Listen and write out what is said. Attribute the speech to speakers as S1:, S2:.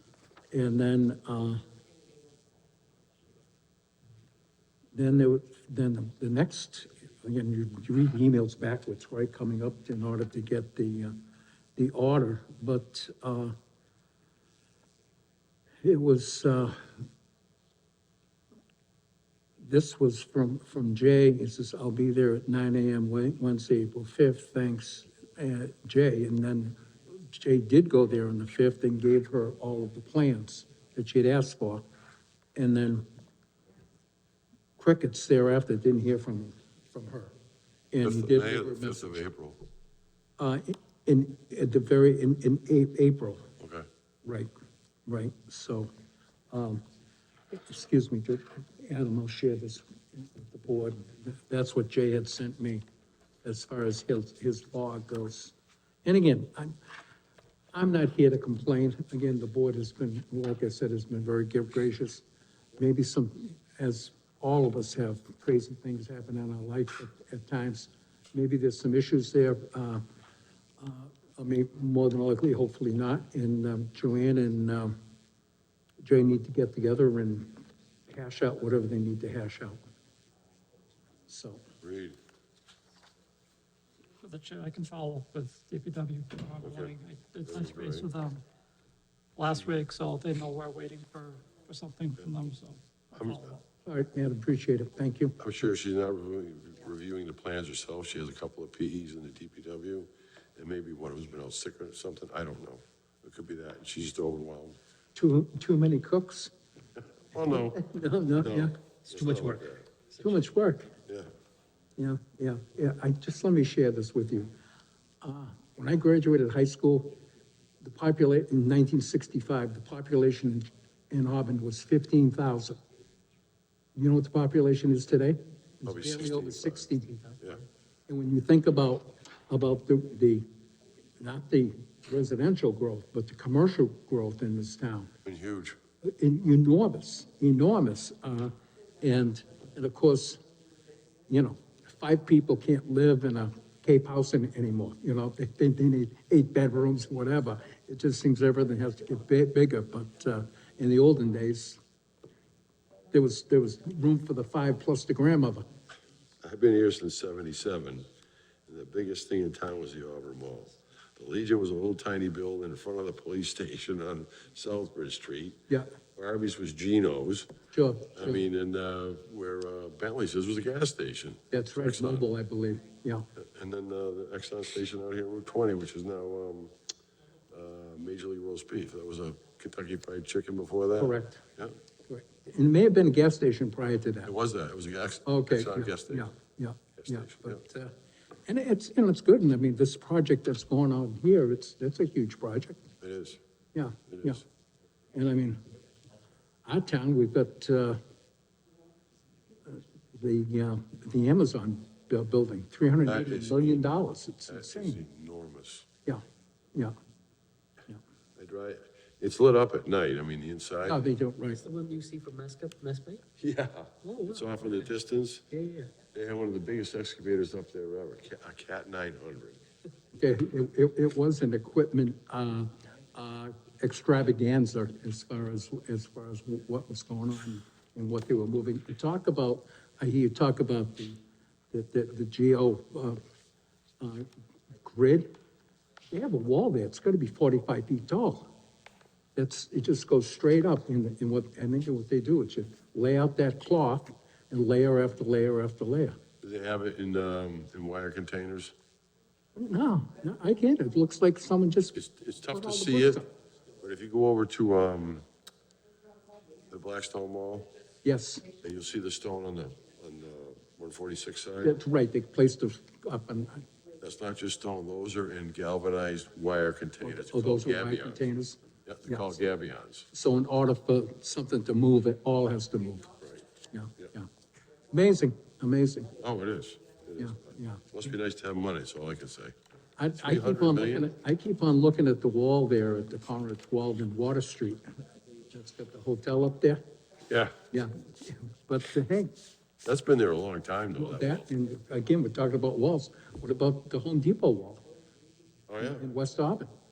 S1: And then, uh, then there, would- then the next, again, you, you read the emails backwards, right, coming up in order to get the, uh, the order, but, uh, it was, uh, this was from, from Jay, he says, I'll be there at nine AM Wed- Wednesday, April fifth, thanks, uh, Jay. And then Jay did go there on the fifth and gave her all of the plans that she had asked for. And then crickets thereafter, didn't hear from, from her. And he
S2: Fifth of
S1: did
S2: May
S1: leave
S2: or
S1: her a
S2: the fifth of
S1: message.
S2: April,
S1: Uh, in, at the very, in, in A- April,
S2: okay.
S1: right, right, so, um, excuse me, Ju- Adam, I'll share this with the board. That's what Jay had sent me as far as his, his log goes. And again, I'm, I'm not here to complain. Again, the board has been, like I said, has been very gracious. Maybe some, as all of us have, crazy things happen in our life at- at times. Maybe there's some issues there. Uh, uh, I mean, more than likely, hopefully not. And um, Joanne and um, Jay need to get together and hash out whatever they need to hash out. So,
S2: Read,
S3: with the chair, I can follow up with DPW tomorrow
S2: Okay.
S3: morning. I did
S2: That
S3: touch
S2: would be
S3: base
S2: great.
S3: with them last week, so they know we're waiting for, for something from them, so I'll
S2: I'm-
S3: follow up.
S1: all right, man, appreciate it. Thank you.
S2: I'm sure she's not reviewing, reviewing the plans herself, she has a couple of PEs in the DPW, and maybe one of them's been out sick or something, I don't know. It could be that, and she's just overwhelmed.
S1: Too, too many cooks?
S2: Oh, no,
S1: No, no, yeah,
S4: It's too much work.
S1: too much work.
S2: yeah,
S1: Yeah, yeah, yeah, I, just let me share this with you. Uh, When I graduated high school, the populate, in nineteen sixty-five, the population in in Auburn was fifteen thousand. You know what the population is today? It's
S2: Probably
S1: barely Over
S2: 65.
S1: sixty.
S2: yeah,
S1: And when you think about, about the, the, not the residential growth, but the commercial growth in this town,
S2: been huge.
S1: en- enormous, enormous. uh, And, and of course, you know, five people can't live in a Cape house any- anymore, you know, they, they they need eight bedrooms, whatever. It just seems everything has to get bi- bigger, but uh, in the olden days, there was, there was room for the five plus the grandmother.
S2: I've been here since seventy-seven, and the biggest thing in town was the Auburn Mall. The Legion was a little tiny building in front of the police station on Southbridge Street.
S1: Yeah.
S2: Arby's was Gino's.
S1: Sure.
S2: I
S1: sure.
S2: mean, and uh, where uh, Bentley's is was a gas station.
S1: That's right,
S2: Exxon.
S1: mobile, I believe, yeah.
S2: And then uh, the Exxon station out here, on Route 20, which is now um, uh, Major League Roast Beef. That was a Kentucky Fried Chicken before that.
S1: Correct.
S2: Yeah,
S1: Correct. And it may have been a gas station prior to that.
S2: it was that. It was a gas,
S1: Okay,
S2: Exxon
S1: yeah,
S2: gas
S1: yeah,
S2: station.
S1: yeah,
S2: Gas
S1: yeah,
S2: station, yeah.
S1: but, uh, and it's, and it's good, and I mean, this project that's going on here, it's, it's a huge project,
S2: It is.
S1: yeah,
S2: It
S1: yeah.
S2: is.
S1: And I mean, our town, we've got, uh, the, uh, the Amazon bu- building, three hundred and
S2: That
S1: eighty
S2: is-
S1: million dollars, it's
S2: That is
S1: insane,
S2: enormous.
S1: yeah, yeah, yeah.
S2: I drive, it's lit up at night. I mean, the inside.
S1: No, they don't, right,
S4: The one you see from Mascot, Mespay?
S2: Yeah.
S4: Oh, wow.
S2: It's off in the distance.
S4: Yeah, yeah.
S2: They had one of the biggest excavators up there ever, Ca- a Cat 900.
S1: it, it- it, it was an equipment, uh, uh, extravaganza as far as, as far as what was going on and what they were moving. You talk about, I hear you talk about the, the, the, the geo, uh, uh, grid. They have a wall there, it's gotta be forty-five feet tall. That's, it just goes straight up in, in what, I think what they do is you lay out that cloth and layer after layer after layer.
S2: Do they have it in, um, in wire containers?
S1: No, no, I get it, it looks like someone just
S2: It's, it's tough
S1: Put
S2: to
S1: all the
S2: see
S1: books
S2: it,
S1: up.
S2: but if you go over to, um, the Blackstone Mall,
S1: Yes,
S2: and you'll see the stone on the, on the one forty-six side.
S1: that's right, they placed us up on,
S2: That's not just stone, those are in galvanized wire containers.
S1: oh, those
S2: called
S1: are my
S2: gabions.
S1: containers.
S2: Yeah, they're called gabions,
S1: So in order for something to move, it all has to move.
S2: right.
S1: Yeah,
S2: Yep.
S1: yeah. Amazing, amazing,
S2: Oh, it is. It is.
S1: yeah, yeah.
S2: Must be nice to have money, that's all I can say.
S1: I, I keep
S2: 300
S1: on
S2: million?
S1: looking, at I keep on looking at the wall there at the corner of 12 and Water Street. That's got the hotel up there,
S2: Yeah,
S1: yeah. But uh, hey,
S2: that's been there a long time though. that wall.
S1: that, and again, we're talking about walls. What about the Home Depot wall
S2: Oh, yeah,
S1: in West Auburn?